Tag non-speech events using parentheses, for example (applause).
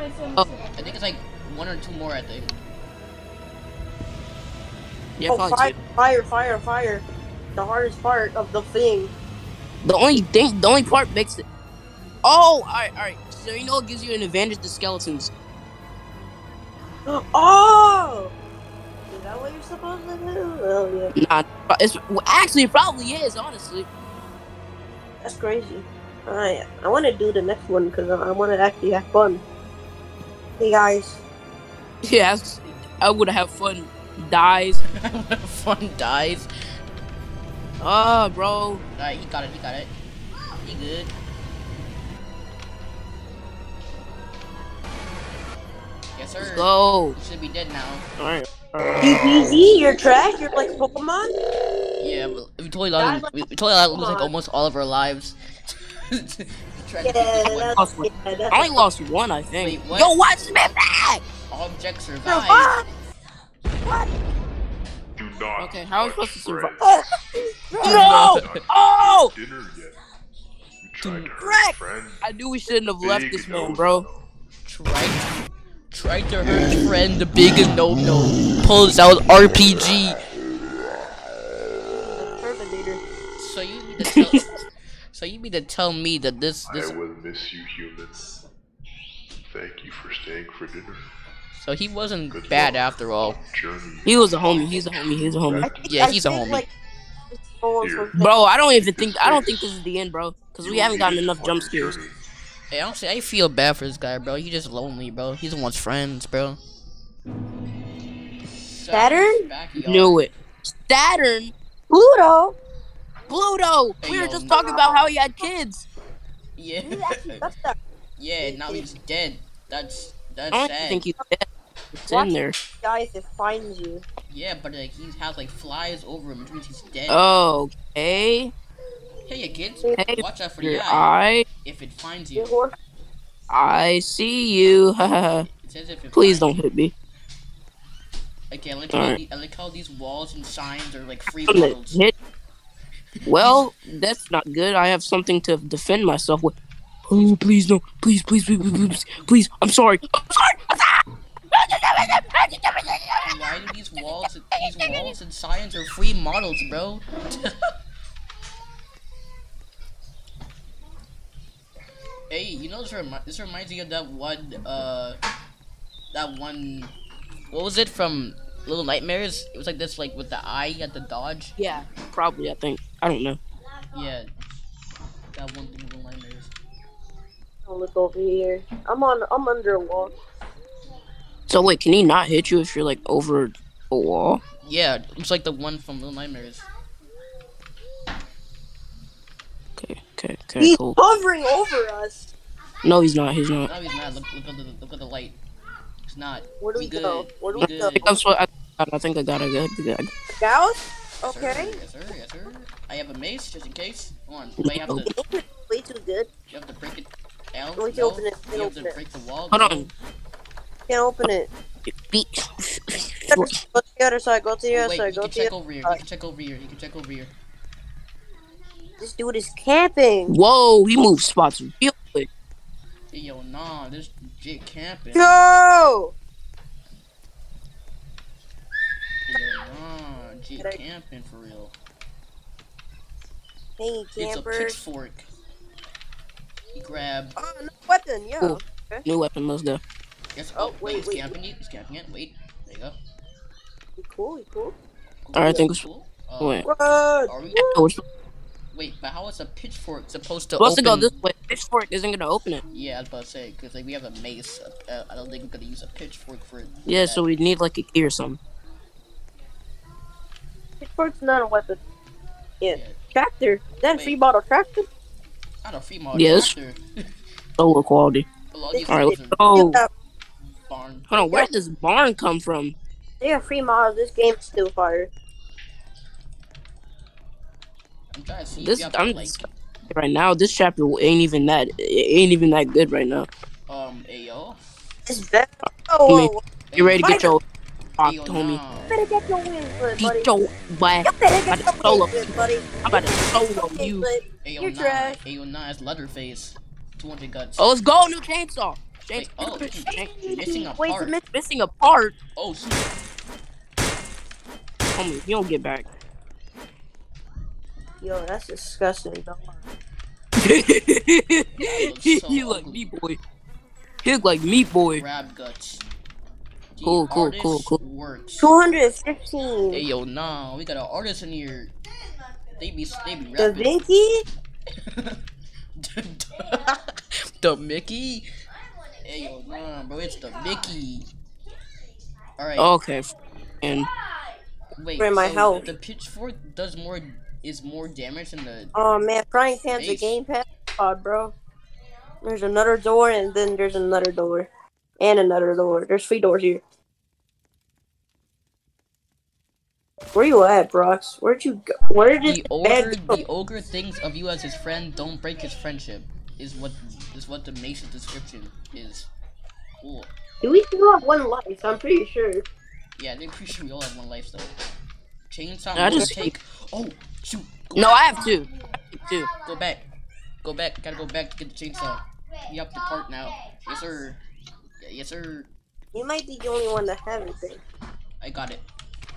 Oh. I think it's like one or two more. I think. Yeah, oh, fire, two. fire, fire, fire. The hardest part of the thing. The only thing, the only part makes it. Oh, alright, alright. So you know it gives you an advantage to skeletons. (gasps) Oh! Is that what you're supposed to do? Oh, yeah. Nah, it's well, actually it probably is. Honestly, That's crazy. Alright, I want to do the next one because I want to actually have fun. Hey guys, (laughs) yeah, I would have fun. Dies. (laughs) Fun dies. Ah, bro. Alright, he got it. He got it. He good. Yes, sir. Let's go. He should be dead now. Alright. DBZ, you're trash. You're like Pokemon. Yeah, but we totally lost. We, we totally lost like almost all of our lives. (laughs) Yeah, that's, yeah, that's I only lost one, I think. Wait, what? Yo, watch me back. Object Survive! survive. What? Do not. Okay, how am I supposed to survive? Oh, No! (laughs) Oh! Dinner yet? To hurt Frick! a friend. I knew we shouldn't have left this man, no bro. no. Tried, tried to hurt friend, the big and no no. Pulls out RPG. Terminator. So you mean to tell, so you mean to tell me that this this I will miss you, humans. Thank you for staying for dinner. so he wasn't Good bad luck. after all. Journey. He was a homie. He's a homie. He's a homie. think- Yeah, he's a homie. Like, Here. something. Bro, I don't even think. I don't think this is the end, bro. Because we haven't gotten enough jump your scares. Journey. Hey, honestly, I feel bad for this guy, bro. He's just lonely, bro. He just wants friends, bro. Saturn? Backyard. Knew it. Saturn, Pluto. Pluto. Hey, We were yo. just talking about how he had kids. Yeah. He's actually that's (laughs) that. yeah. Now he's dead. That's that's I don't sad. think he's dead. It's Watch in there. guy if it finds you. Yeah, but like he has like flies over him, which means he's dead. Oh. Okay. Hey, you kids, Hey, watch out for the Your eye eye. if it finds You you. I see you. Haha. (laughs) It says Please don't hit me. Okay, I like, how Alright. the- I like how these walls and signs are like free models. hit. Well, that's not good. I have something to defend myself with. Oh, please no! Please, please, please, please, please, please. I'm sorry. I'm sorry. I'm sorry. Why do these walls, these walls and signs are free models, bro? (laughs) hey, you know this, remi- this reminds me of that one, uh, that one, what was it from Little Nightmares? It was like this, like with the eye, at the dodge. Yeah, probably. I think. I don't know. Yeah, that one thing, Little Nightmares. I'll look over here. I'm on. I'm under a wall. So wait, can he not hit you if you're like over a wall? Yeah, it's like the one from Little Nightmares. Okay, okay, He's cool. hovering over us. No, he's not. He's not. No, he's not. Look, look at the look at the light. It's not. Where do we we good. go? Where do we we good. go? I'm so, I, I think I got it. Good. good. Gauss? Yes, sir. Okay. Yes, sir. Yes, sir. I have a mace just in case. Come on. But you have to. Way too good. You have to break it. L. Wait to no. open it, wait You to have to open it. break the wall. Hold no. on. Can't open it. Beat. Go to the other side. Go to the oh, other Wait, side. you Go can to the check other over here. You can check over here. You can check over here. This dude is camping. Whoa, he moved spots real quick. Hey, yo, nah, this jit camping. Go! Hey, yo, nah, jit camping for real. Hey, camper. It's a pitchfork. He grabbed. Oh, no weapon. Yeah. Cool. New weapon, let's go. Yes. Oh, Oh, wait, wait, he's wait. camping it. He's camping it. Wait, there you go. You cool. You cool. Cool, Alright, I cool, think it's- cool. Uh, Wait. Run. Are we? Oh, we're Wait, but how is a pitchfork supposed to supposed to go this way. Pitchfork isn't gonna open it. Yeah, I was about to say because like we have a mace. Uh, I don't think we're gonna use a pitchfork for. Yeah, that. so we need like a key or something. Pitchfork's not a weapon. Yeah. Yeah. Tractor. Is that a Wait. free bottle tractor? Not a free model Yes. tractor. (laughs) Solo quality. Alright, let's go. Yeah, barn. Hold on, where did this barn come from? they got free models. This game's still fire. I'm trying to see This if you I'm to, like right now. This chapter ain't even that. It ain't even that good right now. um ayo. It's better. Oh, whoa, Me. whoa. You ready to get your fucked, Ayo, homie? You better get your wins, good, buddy. Get your boy. You better get your solo. wins, good, buddy. I'm about to solo Okay, you. Ayo, You're nah. trash. Ayo, nah. It's Leatherface. 200 guts. Oh, let's go, new chainsaw. Wait, Chain- oh, chain- missing a Wait part. minute. missing a part. Oh, shoot. Homie, you don't get back. Yo, that's disgusting. dog. (laughs) he so like ugly. me boy. He look like me boy. Grab guts. The Cool, cool, cool, artist cool. Works. 215. Hey yo, nah, we got an artist in here. They be they be Da rapping. Vinci? (laughs) the Mickey. Hey yo, nah, bro, it's the Mickey. All right. Okay. And wait. for my so health. The pitchfork does more is more damage than the. Oh man, frying pan's a Space. gamepad pod, bro. There's another door and then there's another door. And another door. There's three doors here. Where you at, Brox? Where'd you go? Where did The the ogre, go? the ogre thinks of you as his friend. Don't break his friendship. Is what is what the mace's description is. Cool. Do we still have one life? I'm pretty sure. Yeah, they're pretty sure we all have one life though. Chainsaw I just- take. Oh shoot! Go no, back. I have two. Two. Go back. Go back. Gotta go back to get the chainsaw. You have to park now. Yes sir. Yeah, yes sir. You might be the only one that have it. I got it.